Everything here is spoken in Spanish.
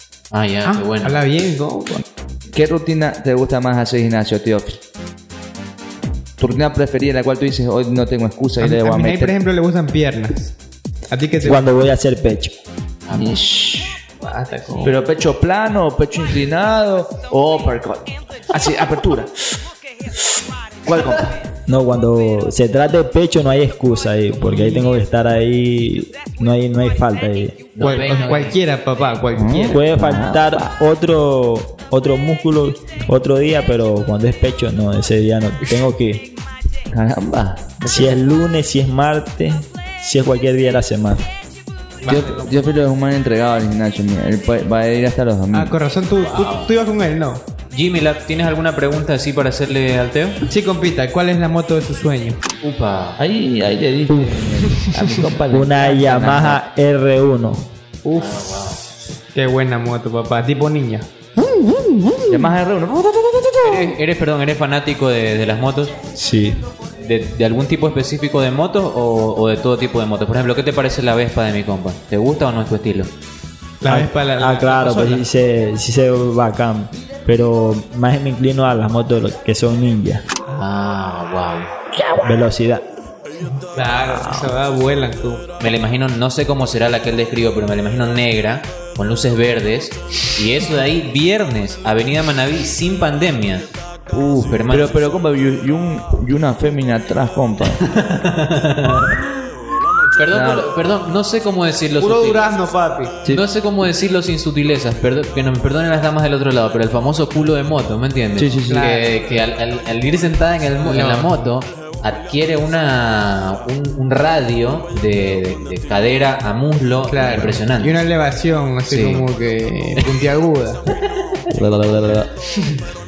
Ah, ya, Ah, qué bueno. Habla bien, compa. ¿Qué rutina te gusta más hacer gimnasio, Teófilo? Tu rutina preferida, la cual tú dices, hoy no tengo excusa A, y le voy a a Minay, por meter. ejemplo, le gustan piernas. ¿A ti qué te Cuando voy a hacer pecho. Ah, Ish. Pero pecho plano, o pecho Ah, inclinado o uppercut. Así, apertura. ¿Cuál compra? No, cuando se trata de pecho no hay excusa ahí, porque ahí tengo que estar ahí, no hay, no hay falta ahí. No, Cual- ve, no, cualquiera, papá, cualquiera. Puede faltar otro otro músculo otro día, pero cuando es pecho no, ese día no. Tengo que ir. Caramba. Si es lunes, si es martes, si es cualquier día de la semana. Yo, yo filo es un man entregado al gimnasio, mira. Él puede- va a ir hasta los Ah, domingos. con razón, tú, tú, tú ibas con él, ¿no? Jimmy, la- ¿tienes alguna pregunta así para hacerle al Teo? Sí, compita, ¿cuál es la moto de su sueño? Upa. ahí, ahí le dije. A mi compa le- Una Yamaha R1. Uf. Qué buena moto, papá. Tipo niña. Yamaha R1. ¿Eres, eres, perdón, eres fanático de, de las motos? Sí. ¿De, de algún tipo específico de motos o, o de todo tipo de motos? Por ejemplo, ¿qué te parece la Vespa de mi compa? ¿Te gusta o no es tu estilo? La ah, Vespa, la- ah, la- claro, la pues sola. sí se, sí se ve bacán. Pero más me inclino a las motos de los que son ninja. Ah, Velocidad. Claro, se va, vuelan tú. wow. Me la imagino, no sé cómo será la que él describió, pero me la imagino negra, con luces verdes. Y eso de ahí, viernes, Avenida Manaví, sin pandemia. Uf, hermano. Pero, pero, compa, y, y un- y una fémina atrás, compa. perdón, por- perdón, no sé cómo decirlo. Puro sutil. durazno, papi. No sé cómo decirlo sin sutilezas, perdo- que no me perdonen las damas del otro lado, pero el famoso culo de moto, ¿me entiendes? Sí, sí, sí. Que, que al, al- al ir sentada en, el mo- en la moto adquiere una un, un radio de, de- de cadera a muslo Claro. impresionante. Y una elevación, así Sí. como que puntiaguda.